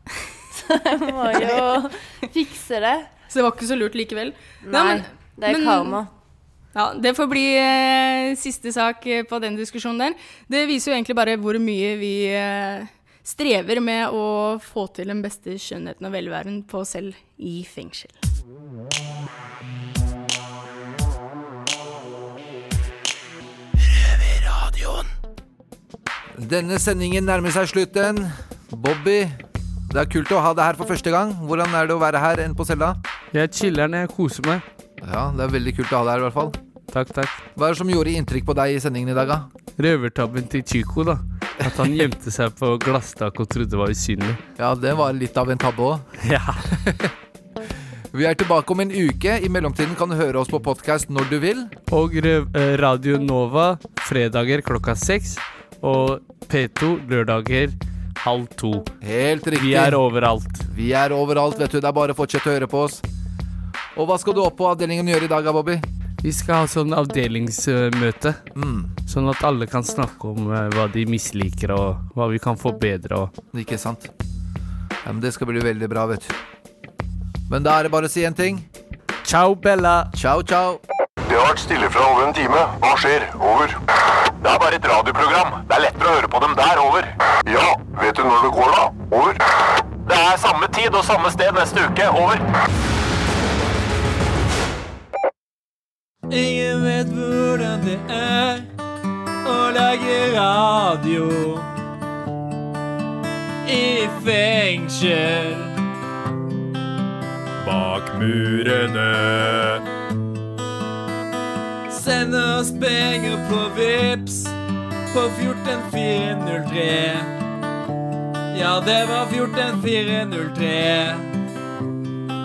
Så jeg må jo fikse det. Så det var ikke så lurt likevel? Nei, det er karma. Ja, Det får bli eh, siste sak eh, på den diskusjonen der. Det viser jo egentlig bare hvor mye vi eh, strever med å få til den beste skjønnheten og velværen på oss selv i fengsel. Denne sendingen nærmer seg slutten. Bobby, det er kult å ha deg her for første gang. Hvordan er det å være her enn på cella? Jeg chiller'n, jeg koser meg. Ja, det er veldig kult å ha deg her i hvert fall. Takk, takk. Hva er det som gjorde inntrykk på deg i sendingen i dag, da? Røvertabben til Chico, da. At han gjemte seg på glasstak og trodde var usynlig. Ja, det var litt av en tabbe òg. Ja. Vi er tilbake om en uke. I mellomtiden kan du høre oss på podkast når du vil. Og røv- eh, Radio Nova fredager klokka seks. Og P2 lørdager halv to. Helt riktig. Vi er overalt. Vi er overalt, vet du. Det er bare å fortsette å høre på oss. Og hva skal du opp på avdelingen gjøre i dag, da, Bobby? Vi skal ha sånn avdelingsmøte. Sånn at alle kan snakke om eh, hva de misliker, og hva vi kan forbedre. Og Ikke sant. Ja, men det skal bli veldig bra, vet du. Men da er det bare å si en ting. Ciao, Bella. Ciao, ciao. Det har vært stille fra over en time. Hva skjer? Over. Det er bare et radioprogram. Det er lettere å høre på dem der. Over. Ja, vet du når det går, da? Over. Det er samme tid og samme sted neste uke. Over. Ingen vet hvordan det er å lage radio i fengsel. Bak murene. Send oss penger på VIPS på 14403. Ja, det var 14403.